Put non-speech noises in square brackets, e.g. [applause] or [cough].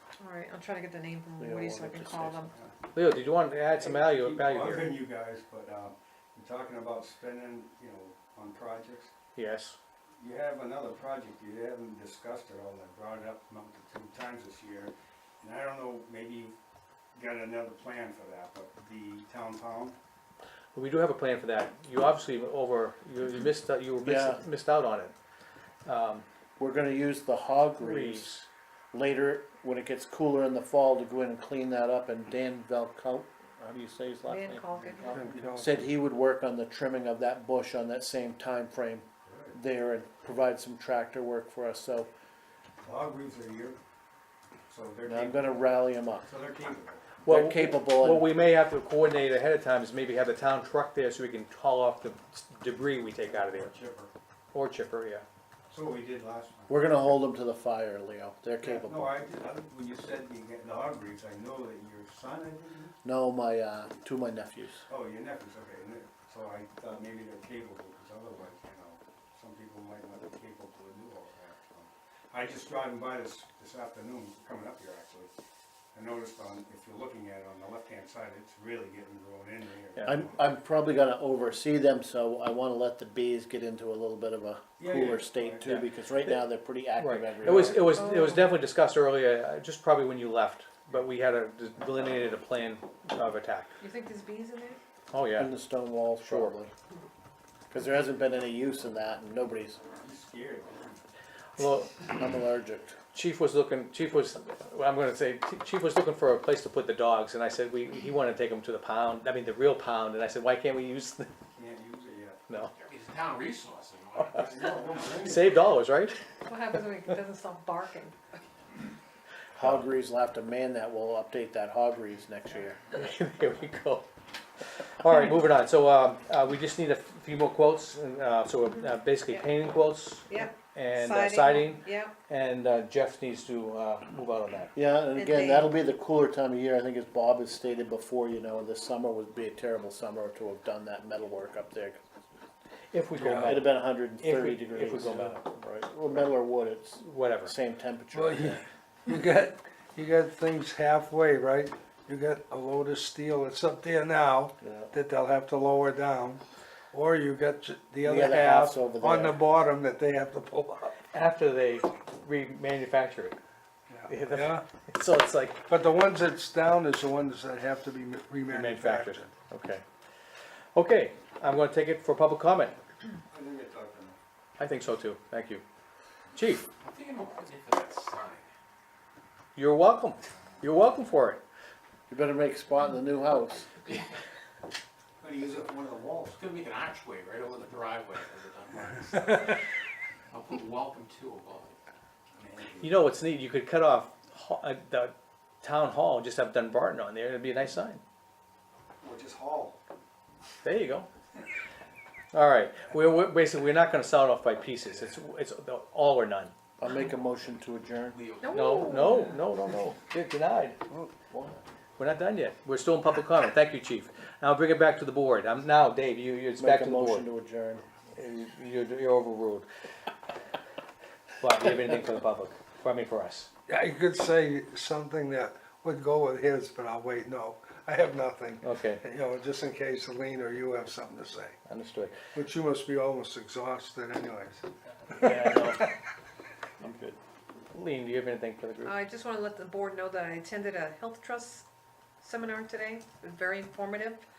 Alright, I'm trying to get the name from Leo Woody so I wanted can to call say them. Leo, did you want to add some value, Keep value here? bugging [laughs] you guys, but, um, you're talking about spending, you know, on projects. Yes, You have another project you haven't discussed at all, I brought it up about two times this year, and I don't know, maybe you've got another plan for that, but the town pound, we do have a plan for that. You obviously were over, you you missed, out- you were Yeah. missed, missed out on it. Um, We're gonna use the hog reeves Reeves, later, when it gets cooler in the fall, to go in and clean that up, and Dan Velkout, how do you say his last Van name? Colgan. Said he would work on the trimming of that bush on that same time frame there and provide some tractor work for us, so log roofs are here, so they're I'm capable, gonna rally him up. so they're capable. They're Well, capable What and we may have to coordinate ahead of time is maybe have the town truck there so we can haul off the s- debris we take out of there, Chipper, or chipper, yeah. so we did last time. we're gonna hold them to the fire, Leo, they're No, capable. I, did- I- when you said you get the hog roofs, I know that your son, I think, No, my, uh, two of my nephews. Oh, your nephew's, okay, and it- so I thought maybe they're capable, because otherwise, you know, some people might not be capable to do all that, so. I just driving by this, this afternoon, coming up here actually, I noticed on, if you're looking at it on the left-hand side, it's really getting grown in here. Yeah. I'm, I'm probably gonna oversee them, so I wanna let the bees get into a little bit of a Yeah, yeah, cooler state too, yeah. because right now they're pretty Right, active it was, everywhere. it was, it was definitely discussed earlier, uh, just probably when you left, but we had a delineated a plan of attack. You think there's bees in there? Oh, In yeah, the stone walls Sure. probably. Cause there hasn't been any use in that and nobody's, I'm scared. well, I'm allergic. Chief was looking, Chief was, well, I'm gonna say, Chief was looking for a place to put the dogs, and I said, we, he wanted to take them to the pound, I mean, the real pound, and I said, why can't we use, the-" [laughs] Can't use it yet. no, It's a town resource, you know. [laughs] I know, don't bring it. save dollars, right? [laughs] What happens when it doesn't stop barking? Hog Reeves will have to man that, we'll update that Hog Reeves next year. There we go. All right, moving on, so, um, uh, we just need a few more quotes, and, uh, so, uh, basically Yeah. painting quotes Yeah. and uh, siding, Yeah, and uh, Jeff needs to, uh, move out on that. Yeah, and And again, they- that'll be the cooler time of year, I think as Bob has stated before, you know, this summer would be a terrible summer to have done that metal work up there. If we go, It'd have metal, been hundred and If we- thirty if we degrees. go yeah. metal. Right, well, metal or wood, it's whatever, same temperature. Well, you, you got, you got things halfway, right? You got a load of steel that's up there now Yeah. that they'll have to lower down. Or you got j- the other other half's half over on there. the bottom that they have to pull up. after they remanufacture it. [laughs] Yeah, the- Yeah, So it's like, but the ones that's down is the ones that have to be ma- manufactured, remanufactured. okay. Okay, I'm gonna take it for public comment. I think I talked enough. I think so too, thank you. Chief, I'm thinking about putting it for that sign. you're welcome, you're welcome for it. You better make a spot in the new house. Gonna use it for one of the walls. It's gonna make an archway right over the driveway of the I'll put welcome to above it. You know what's neat, you could cut off ho- uh, the town hall, just have Dunbarton on there, it'd be a nice sign. Or just haul. There you go. All right, we're, we're, basically, we're not gonna sound off by pieces, it's, it's the all or none. I'll make a motion to adjourn. Leo. No, no, no, no, no, you're denied. We're not done yet, we're still in public comment, thank you, chief. Now bring it back to the board, I'm, now, Dave, you, you it's back Make to a the motion board. to adjourn. You- You're, you're overruled. But do you have anything for the public, I mean, for us? Yeah, I could say something that would go with his, but I'll wait, no, I have nothing. Okay, You know, just in case Lean or you have something to say, understood. but you must be almost exhausted anyways. Yeah, I know. I'm good. Lean, do you have anything for the group? I just wanna let the board know that I attended a health trust seminar today, It was very informative.